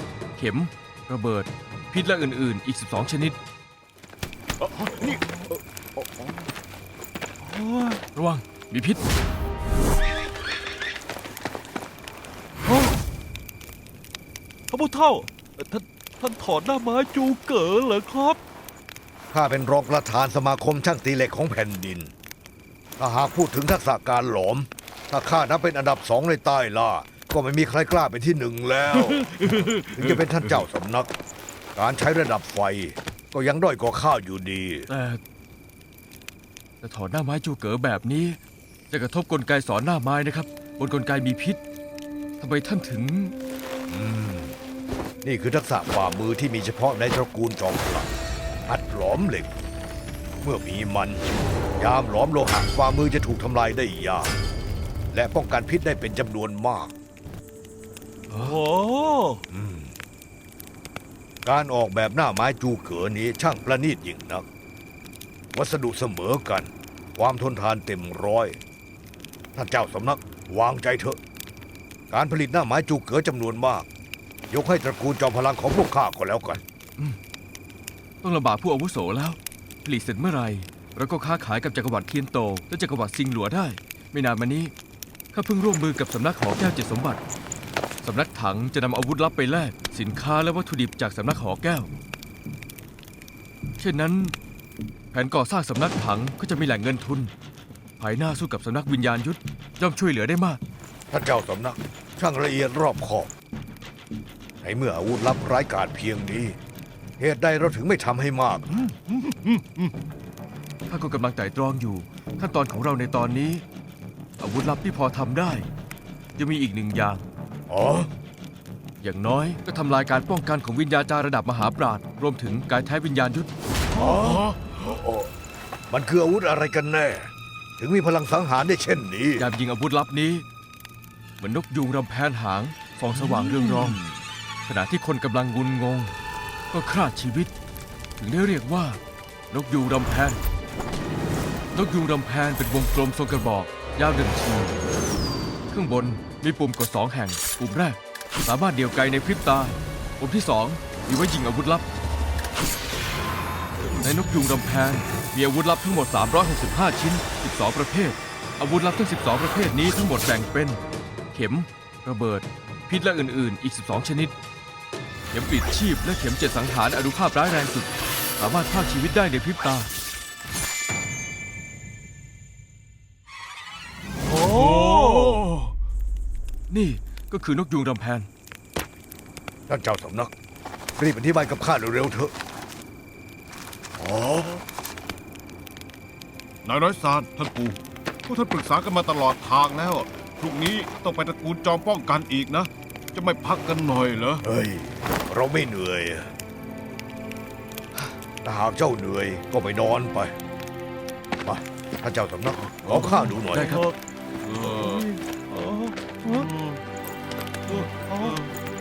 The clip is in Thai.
เข็ม ระเบิด พิษและอื่น ๆ อีก 12 ชนิด นี่ระวัง มีพิษพระพุทธเท่าเอ่อท่าน ท่านถอดหน้าไม้จูเก๋อเหรอครับ ข้าเป็นรองประธานสมาคมช่างตีเหล็กของแผ่นดิน ถ้าหากพูดถึงทักษะการหลอม ถ้าข้านับเป็นอันดับสองในใต้ล่า ก็ไม่มีใครกล้าเป็นที่หนึ่งแล้ว ถึงจะเป็นท่านเจ้าสำนัก การใช้ระดับไฟ ก็ยังด้อยกว่าข้าอยู่ดี แต่แต่ถอดหน้าไม้จูเก๋อแบบนี้ จะกระทบกลไกสอนหน้าไม้นะครับ บนกลไกมีพิษทำไมท่านถึง นี่คือทักษะฝ่ามือที่มีเฉพาะในตระกูลจอมพลังอัดหลอมเหล็ก เมื่อมีมัน ยามหลอมโลหะฝ่ามือจะถูกทำลายได้ยาก และป้องกันพิษได้เป็นจำนวนมาก โอ้การออกแบบหน้าไม้จูเก๋อนี้ช่างประณีตยิ่งนัก วัสดุเสมอกัน ความทนทานเต็มร้อย ท่านเจ้าสำนักวางใจเถอะ การผลิตหน้าไม้จูเก๋อจำนวนมาก ยกให้ตระกูลจอมพลังของพวกข้าก็แล้วกัน ต้องลำบากผู้อาวุโสแล้วผลิตเสร็จเมื่อไหร่เราก็ค้าขายกับจักรวรรดิเทียนโต และจักรวรรดิซิงหลัวได้ ไม่นานมานี้ข้าเพิ่งร่วมมือกับสำนักหอแก้วเจ็ดสมบัติสำนักถังจะนำอาวุธลับไปแลกสินค้าและวัตถุดิบจากสำนักหอแก้ว เช่นนั้น แผนก่อสร้างสำนักถังก็จะมีแหล่งเงินทุน ภายหน้าสู้กับสำนักวิญญาณยุทธย่อมช่วยเหลือได้มาก ท่านเจ้าสำนักช่างละเอียดรอบคอบ ในเมื่ออาวุธลับร้ายกาจเพียงนี้ เหตุใดเราถึงไม่ทำให้มากข้าก็กำลังไต่ตรองอยู่ ขั้นตอนของเราในตอนนี้ อาวุธลับที่พอทำได้ยังมีอีกหนึ่งอย่าง อ๋อ อย่างน้อยก็ทำลายการป้องกันของวิญญาจารระดับมหาปราชญ์รวมถึงกายแท้วิญญาณยุทธมันคืออาวุธอะไรกันแน่ ถึงมีพลังสังหารได้เช่นนี้ ยามยิงอาวุธลับนี้เหมือนนกยูงรำแพนหางส่องสว่างเรืองรอง ขณะที่คนกำลังงุนงง ก็คลาดชีวิต ถึงได้เรียกว่านกยูงรำแพน นกยูงรำแพนเป็นวงกลมทรงกระบอก ยาวหนึ่งชีข้างบนมีปุ่มกดสองแห่ง ปุ่มแรก สามารถเดี่ยวไกลในพริบตา ปุ่มที่สองมีไว้ยิงอาวุธลับ ในนกยูงรำแพนมีอาวุธลับทั้งหมด 365 ชิ้น 12 ประเภท อาวุธลับทั้ง 12 ประเภทนี้ทั้งหมดแบ่งเป็น เข็ม ระเบิด พิษและอื่น ๆ อีก 12 ชนิด เข็มปลิดชีพและเข็มเจ็ดสังหารอนุภาพร้ายแรงสุด สามารถพรากชีวิตได้ในพริบตา โอ้ นี่ก็คือนกยูงรำแพน ท่านเจ้าสำนัก รีบอธิบายกับข้าเร็วๆเถอะอ๋อนายน้อยซานท่านปู่พวกท่านปรึกษากันมาตลอดทางแล้วพรุ่งนี้ต้องไปตระกูลจอมป้องกันอีกนะ จะไม่พักกันหน่อยเหรอ เฮ้ย เราไม่เหนื่อยถ้าหากเจ้าเหนื่อยก็ไปนอนไปไปท่านเจ้าสำนักขอข้าดูหน่อย ได้ครับ เออ เออเออเออเออ